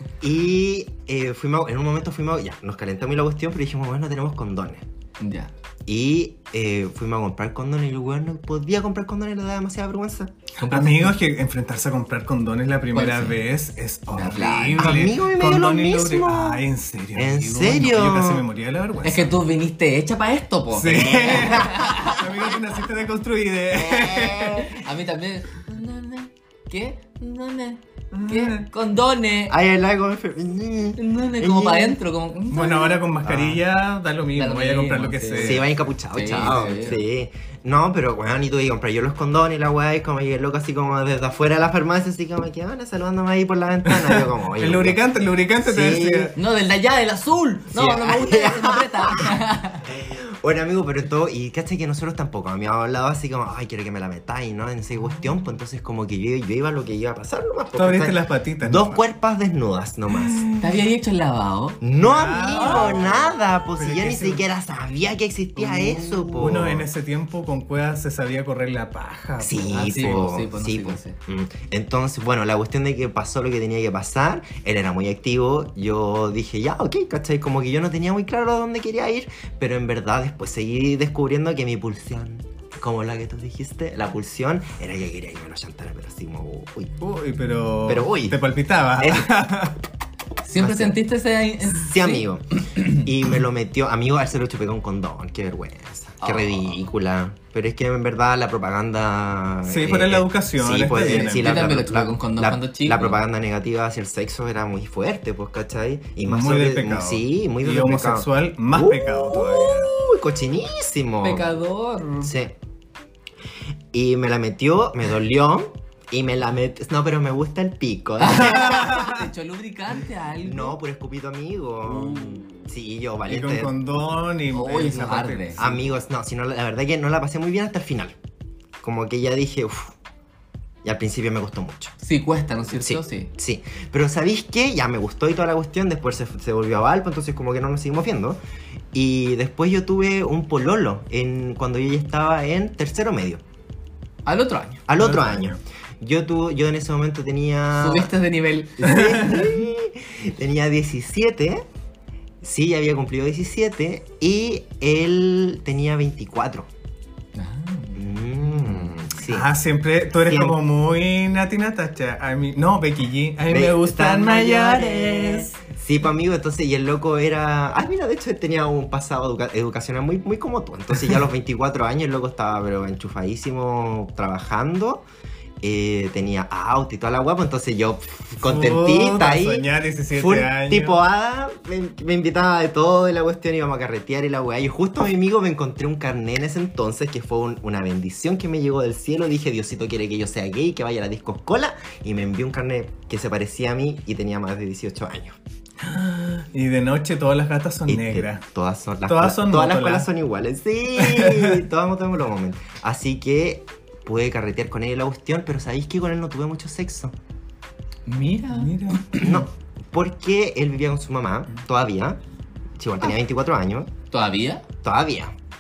Y eh, fuimos, en un momento fuimos, ya, nos calentamos y la cuestión, pero dijimos, bueno, tenemos condones. Ya. Y eh, fuimos a comprar condones y el weón no podía comprar condones, le daba demasiada vergüenza. Amigos, que enfrentarse a comprar condones la primera Bueno, sí. vez es Claro. horrible. Amigo, a mí me dio lo Condón y lubri- mismo. Ay, en serio. ¿En amigo? serio? No, yo casi me moría de la vergüenza. Es que tú viniste hecha para esto, po. Sí. amigo, que naciste de A mí también. ¿Qué? ¿Qué? Condones. Ay, el algo Como para adentro, como. Bueno, ahora con mascarilla da lo mismo. Da lo Voy a comprar lo mismo, que sí. sea. Se iba encapuchado, Sí, chao. sí. Sí. No, pero weón, y tuve que comprar yo los condones, la weá, y como llegué loco así como desde afuera de la farmacia, así como que hola, saludándome ahí por la ventana. Yo como, oye, el lubricante, el lubricante te Sí. decía. No, del de allá, del azul. No, Sí. no me gusta esa completa. Bueno, amigo, pero todo, y caché que nosotros tampoco. A mí me ha hablado así como, ay, quiero que me la metáis, ¿no? En esa cuestión, pues entonces como que yo, yo iba a lo que iba a pasar nomás. Tú porque, abriste ¿sabes? las patitas. Dos nomás. cuerpas desnudas nomás. ¿Te había hecho el lavado? No, Ah. amigo, nada, pues Pero si es yo que ni ese- siquiera sabía que existía eso, pues. po. Uno en ese tiempo con cuevas se sabía correr la paja. Sí, Ah, sí, po, po, sí, po, no sí, sé, po. no sé. Mm. Entonces, bueno, la cuestión de que pasó lo que tenía que pasar, él era muy activo, yo dije, ya, ok, ¿cachai? Como que yo no tenía muy claro a dónde quería ir, pero en verdad después seguí descubriendo que mi pulsión, como la que tú dijiste, la pulsión era que quería que me lo chantara, pero así como, uy. Uy, pero. Pero uy. Te palpitaba. ¿Siempre No sé. sentiste ese.? Sí, amigo. Y me lo metió, amigo, a él se lo chupé con condón, qué vergüenza, qué Oh. ridícula. Pero es que en verdad la propaganda... eh, Sí, por la educación, Sí, está pues, bien. sí, Yo también lo chupé con condón la- cuando chico. la propaganda negativa hacia el sexo era muy fuerte, pues, ¿cachai? Y más muy sobre- de pecado. Sí, muy Y de pecado. homosexual, más Uh, pecado todavía. Uy, cochinísimo. Pecador. Sí. Y me la metió, me dolió. Y me la metió... No, pero me gusta el pico. ¿Te echó lubricante a algo? no, por escupito amigo. Uh. Sí, yo, Y valiente. con condón y. Uy, y eso parte- arde. Amigos, no, sino la la verdad que no la pasé muy bien hasta el final. Como que ya dije, uff. Y al principio me gustó mucho. Sí, cuesta, ¿no es Sí, cierto? Sí. sí. Pero ¿sabéis qué? Ya me gustó y toda la cuestión. Después se, se volvió a Valpo, entonces como que no nos seguimos viendo. Y después yo tuve un pololo en, cuando yo ya estaba en tercero medio. Al otro año. Al otro Al otro año. Yo, tu, yo en ese momento tenía... Subiste de nivel. tenía 17. Sí, ya había cumplido 17. Y él tenía 24. Mm, sí. Ah, siempre, tú eres Siempre. como muy Nati Natacha. A mí, no, Becky G. A mí Ve- me gustan están mayores. Sí, pues amigo, entonces, y el loco era. Ay, mira, de hecho tenía un pasado educa- educacional muy, muy como tú. Entonces, ya a los 24 años, el loco estaba, pero enchufadísimo, trabajando. eh, tenía auto y toda la guapa, entonces yo pff, contentita Puta, ahí. soñar 17 full años. Tipo Ada, me, me invitaba de todo y la cuestión, íbamos a carretear y la weá. Y justo a mi amigo me encontré un carnet en ese entonces que fue un- una bendición que me llegó del cielo. Dije, Diosito quiere que yo sea gay, que vaya a la disco cola. Y me envió un carnet que se parecía a mí y tenía más de 18 años. Y de noche todas las gatas son Y- negras. y Todas son las Todas colas- son todas las nótolas. colas son iguales. Sí, todas tenemos los momentos. Así que pude carretear con él y la cuestión, pero sabéis que con él no tuve mucho sexo. Mira. Mira. No, porque él vivía con su mamá todavía. Sí, bueno, Ah. tenía 24 años. ¿Todavía? Todavía,